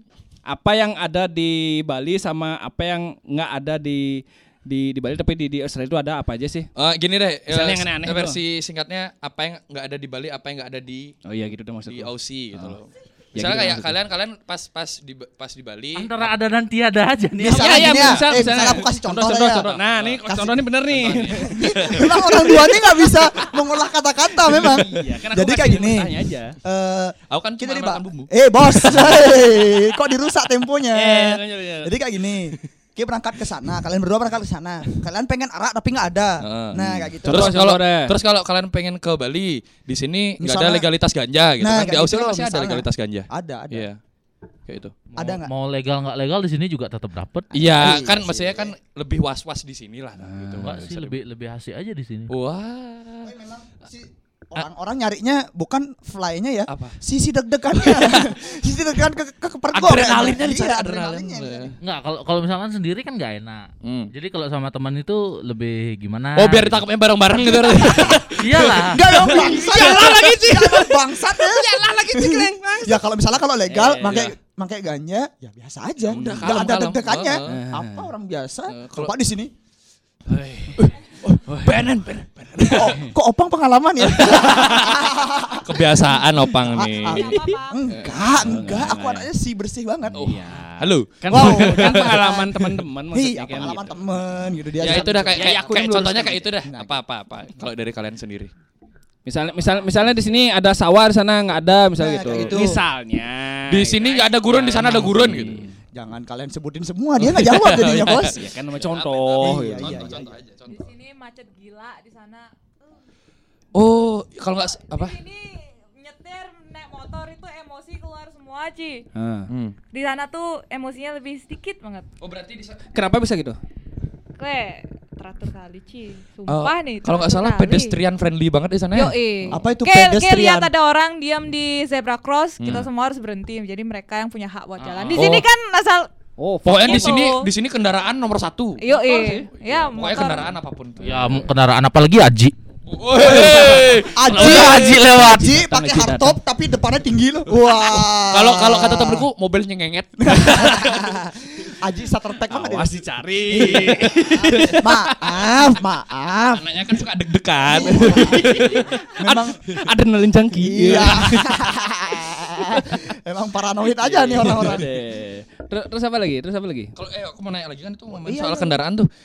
apa yang ada di Bali sama apa yang nggak ada di di di Bali tapi di di Australia itu ada apa aja sih? Eh, gini deh, eh, Misalnya yang aneh-aneh gitu. versi singkatnya apa yang nggak ada di Bali, apa yang nggak ada di Oh iya gitu dong maksudku. di Aussie gitu loh. Ya, Misalnya gitu kayak maksudnya. kalian kalian pas pas di pas di Bali. Antara ada dan tiada aja Bisa. nih. Misalnya Iya, iya, gini ya, misal- eh, misalnya aku kasih contoh contoh, ya. contoh. Nah, ini Kasih- contoh ini bener nih. Memang orang dua ini nggak bisa mengolah kata-kata memang. Iya, kan aku Jadi kasih kayak gini. contohnya aja. Eh, Aku kan kita cuma di makan Ba- bumbu. Eh, bos. Hei, kok dirusak temponya? Eh, lanjut, lanjut. Jadi kayak gini. Kita berangkat ke sana, kalian berdua berangkat ke sana. Kalian pengen arak tapi nggak ada. Heeh. Nah, kayak Ah, hmm. gitu. Terus Contoh, kalau contoh deh. terus kalau kalian pengen ke Bali, di sini nggak ada Misalnya- legalitas ganja gitu Nah, kan. Di kayak Aussie kan gitu loh, masih ada misalnya. legalitas ganja. ada, ada. Iya. Kayak itu. Mau- Ada nggak? Mau legal nggak legal di sini juga tetap dapet. Iya, Iya kan sih. maksudnya kan lebih was-was di sini lah gitu. Enggak Nggak sih bisa lebih lebih asik aja di di- sini. Wah. Tapi memang si orang-orang nyarinya bukan fly-nya ya. Ah. Apa? Sisi deg-degannya. sisi deg-degan ke ke, ke perut gua Adrenalinnya kayaknya. dicari Iya, adrenalin. adrenalinnya. Enggak, kalau kalau misalkan sendiri kan nggak enak. Hmm. Jadi kalau sama teman itu lebih gimana? Oh, biar ditangkapnya bareng-bareng gitu. Iyalah. Enggak dong bangsat. Jalan lagi sih. bangsat. Jalan lagi cikleng. Ya kalau misalnya kalau legal Eh, pakai iya. pakai ganja ya biasa aja. Udah, Enggak kalem, ada kalem. deg-degannya. Heeh. Apa orang biasa? Eh, kalau- Kok di sini? Benen, benen, benen. Kok, kok opang pengalaman ya? Ah, Kebiasaan opang nih. Nggak apa-apa. enggak, enggak. Aku anaknya sih bersih banget. Oh, Iya. Halo. Kan, Wow. kan pengalaman teman-teman maksudnya Iya, kan pengalaman gitu. temen gitu dia. Ya itu dah kayak, Ya, kayak, ya, aku kayak dulu contohnya luruskan kayak gitu. itu dah. Apa apa apa. Kalau dari kalian sendiri. Misalnya misal, misalnya di sini ada sawah di sana nggak ada misal Nah, gitu. kayak gitu. Misalnya. Di sini nggak ada gurun, di sana ada gurun gitu. Jangan kalian sebutin semua, dia nggak jawab jadinya, Bos. ya kan nama contoh. Iya, gitu. iya, iya. Contoh aja, Di contoh. sini macet gila, di sana Oh, kalau nggak s- apa? Di sini nyetir naik motor itu emosi keluar semua, Ci. Ah. Hmm. Di sana tuh emosinya lebih sedikit banget. Oh, berarti di Kenapa bisa gitu? Kle, teratur kali, Ci. Sumpah Eh, Oh, nih. Kalau nggak teratur salah kali. pedestrian friendly banget di sana. ya? Yo, eh. Apa itu Kayak- kayak pedestrian? lihat ada orang diam di zebra cross, kita semua harus berhenti. Jadi mereka yang punya hak buat Ah. jalan. Hmm. Di Oh. sini kan asal Oh, Pokoknya di Gitu. sini di sini kendaraan nomor satu. yo eh. Pokoknya Ya, motor. kendaraan apapun tuh. Ya m- kendaraan apa lagi Aji? Woi. Aji, Udah Aji lewat. Aji pakai Aji hard top tapi depannya tinggi loh. Wah. Kalau kalau kata temenku mobilnya ngenget. Aji starter pack banget awas ya. dicari. Maaf, maaf. Anaknya kan suka deg-degan. Memang Adrenalin junkie. iya. Emang paranoid aja nih Iya, orang-orang. Aduh. Iya. Terus, terus apa lagi? Terus apa lagi? Kalau eh aku mau nanya lagi kan itu momen soal kendaraan tuh.